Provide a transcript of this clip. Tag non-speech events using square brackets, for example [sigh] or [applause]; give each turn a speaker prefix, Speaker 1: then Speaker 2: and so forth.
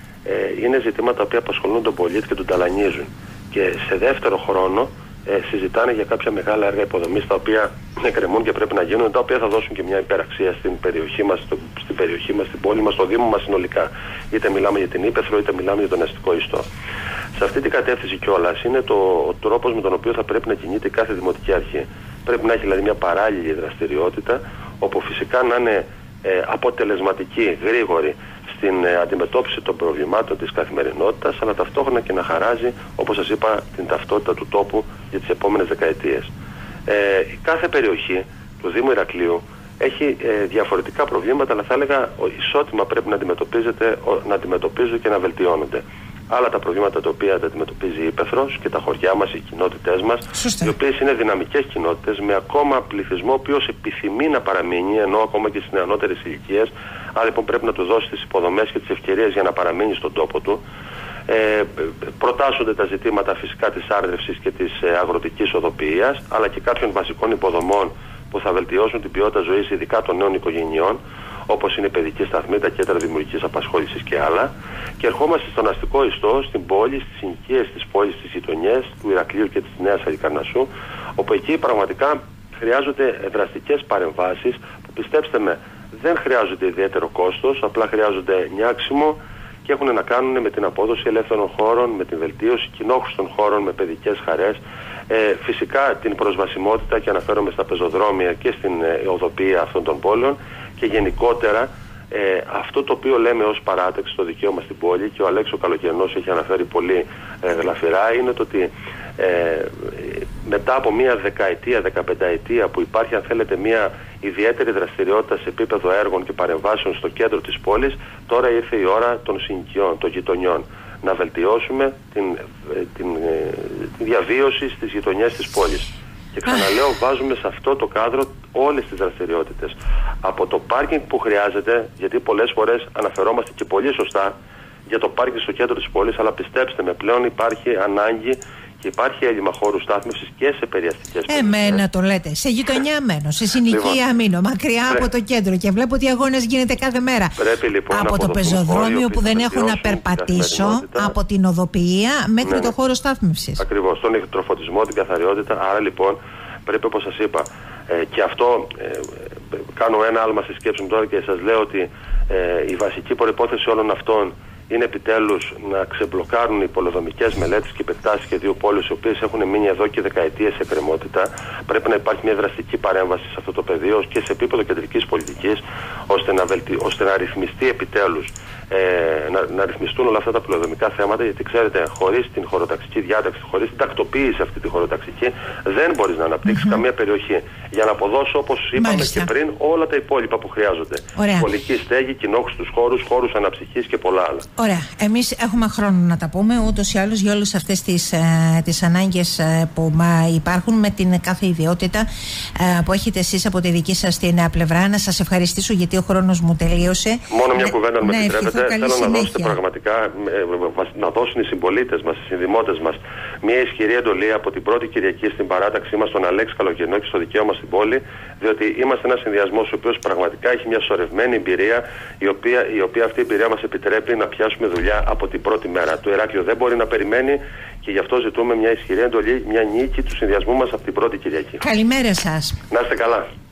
Speaker 1: Ε, είναι ζητήματα που απασχολούν τον πολίτη και τον ταλανίζουν. Και σε δεύτερο χρόνο ε, συζητάνε για κάποια μεγάλα έργα υποδομής τα οποία εκκρεμούν και πρέπει να γίνουν, τα οποία θα δώσουν και μια υπεραξία στην περιοχή μας, στην περιοχή μας, στην πόλη μας, στο Δήμο μας συνολικά. Είτε μιλάμε για την Ήπεθρο, είτε μιλάμε για τον αστικό ιστό. Σε αυτή την κατεύθυνση κιόλας είναι το, ο τρόπος με τον οποίο θα πρέπει να κινείται κάθε δημοτική αρχή. Πρέπει να έχει δηλαδή μια παράλληλη δραστηριότητα, όπου φυσικά να είναι ε, αποτελεσματική, γρήγορη στην ε, αντιμετώπιση των προβλημάτων της καθημερινότητας αλλά ταυτόχρονα και να χαράζει όπως σας είπα την ταυτότητα του τόπου για τις επόμενες δεκαετίες. Ε, κάθε περιοχή του Δήμου Ηρακλείου έχει ε, διαφορετικά προβλήματα, αλλά θα έλεγα ισότιμα πρέπει να, αντιμετωπίζεται, να αντιμετωπίζονται και να βελτιώνονται. Άλλα τα προβλήματα τα οποία τα αντιμετωπίζει η Ήπεθρος και τα χωριά μας, οι κοινότητές μας, οι οποίες είναι δυναμικές κοινότητες με ακόμα πληθυσμό ο οποίος επιθυμεί να παραμείνει, ενώ ακόμα και στις νεανότερες ηλικίες. Άρα λοιπόν πρέπει να του δώσει τις υποδομές και τις ευκαιρίες για να παραμείνει στον τόπο του. Ε, προτάσσονται τα ζητήματα φυσικά της άρδευσης και της ε, αγροτικής οδοποιίας αλλά και κάποιων βασικών υποδομών που θα βελτιώσουν την ποιότητα ζωής ειδικά των νέων οικογενειών όπως είναι η παιδική σταθμή, τα κέντρα δημιουργικής απασχόλησης και άλλα. Και ερχόμαστε στον αστικό ιστό, στην πόλη, στις συνοικίες της πόλης, στις γειτονιές του Ηρακλείου και της Νέας Αλικαρνασσού όπου εκεί πραγματικά χρειάζονται δραστικές παρεμβάσεις. Που πιστέψτε με δεν χρειάζονται ιδιαίτερο κόστος, απλά χρειάζονται νιάξιμο και έχουν να κάνουν με την απόδοση ελεύθερων χώρων, με την βελτίωση κοινόχρηστων χώρων με παιδικές χαρές, ε, φυσικά την προσβασιμότητα και αναφέρομαι στα πεζοδρόμια και στην ε, οδοπία αυτών των πόλεων και γενικότερα ε, αυτό το οποίο λέμε ως παράταξη στο δικαίωμα στην πόλη και ο Αλέξο Καλοκαιρινός έχει αναφέρει πολύ ε, γλαφυρά είναι το ότι ε, μετά από μια δεκαετία, δεκαπενταετία που υπάρχει αν θέλετε μια ιδιαίτερη δραστηριότητα σε επίπεδο έργων και παρεμβάσεων στο κέντρο της πόλης τώρα ήρθε η ώρα των συνοικιών, των γειτονιών να βελτιώσουμε την, ε, την, ε, την διαβίωση στις γειτονιές της πόλης. Και ξαναλέω, βάζουμε σε αυτό το κάδρο όλες τις δραστηριότητες. Από το πάρκινγκ που χρειάζεται, γιατί πολλές φορές αναφερόμαστε και πολύ σωστά για το πάρκινγκ στο κέντρο της πόλης, αλλά πιστέψτε με, πλέον υπάρχει ανάγκη και υπάρχει έλλειμμα χώρου στάθμευσης και σε περιαστικές περιοχές.
Speaker 2: Εμένα το λέτε. Σε γειτονιά [laughs] μένω, σε συνοικία λοιπόν, μείνω, μακριά από το κέντρο και βλέπω ότι αγώνες γίνεται κάθε μέρα.
Speaker 1: Πρέπει λοιπόν
Speaker 2: από το πεζοδρόμιο που δεν έχω να περπατήσω, από την οδοποιία μέχρι ναι, το ναι. χώρο στάθμευσης.
Speaker 1: Ακριβώς, τον τροφωτισμό, την καθαριότητα. Άρα λοιπόν πρέπει όπως σας είπα ε, και αυτό ε, ε, κάνω ένα άλμα στη σκέψη μου τώρα και σας λέω ότι ε, η βασική προπόθεση όλων αυτών είναι επιτέλους να ξεμπλοκάρουν οι πολεοδομικές μελέτες και επεκτάσεις και δύο πόλεις οι οποίες έχουν μείνει εδώ και δεκαετίες σε κρεμότητα. Πρέπει να υπάρχει μια δραστική παρέμβαση σε αυτό το πεδίο και σε επίπεδο κεντρικής πολιτικής ώστε να, βελτι... ώστε να ρυθμιστεί επιτέλους ε, να, να ρυθμιστούν όλα αυτά τα πολεοδομικά θέματα γιατί ξέρετε χωρίς την χωροταξική διάταξη, χωρίς την τακτοποίηση αυτή τη χωροταξική δεν μπορείς να αναπτύξεις mm-hmm. καμία περιοχή για να αποδώσω όπως είπαμε Μάλιστα. και πριν όλα τα υπόλοιπα που χρειάζονται. Πολική στέγη, κοινόχρηστους χώρους, χώρους αναψυχής και πολλά άλλα.
Speaker 2: Ωραία. Εμείς έχουμε χρόνο να τα πούμε ούτως ή άλλως για όλες αυτές τις τις ε, ανάγκες ε, που μα υπάρχουν με την κάθε ιδιότητα ε, που έχετε εσείς από τη δική σας την πλευρά. Να σας ευχαριστήσω γιατί ο χρόνος μου τελείωσε.
Speaker 1: Μόνο μια κουβέντα, αν με επιτρέπετε. Θέλω να δώσετε πραγματικά, να δώσουν οι συμπολίτες μας, οι συνδημότες μας, μια ισχυρή εντολή από την πρώτη Κυριακή στην παράταξή μας, τον Αλέξη Καλοκαιρινό και στο δικαίωμα στην πόλη, διότι είμαστε ένας συνδυασμός ο οποίος πραγματικά έχει μια σωρευμένη εμπειρία, η οποία, η οποία αυτή η εμπειρία μας επιτρέπει να πιάσουμε πιάσουμε δουλειά από την πρώτη μέρα. Το Ηράκλειο δεν μπορεί να περιμένει και γι' αυτό ζητούμε μια ισχυρή εντολή, μια νίκη του συνδυασμού μας από την πρώτη Κυριακή.
Speaker 2: Καλημέρα σας.
Speaker 1: Να είστε καλά.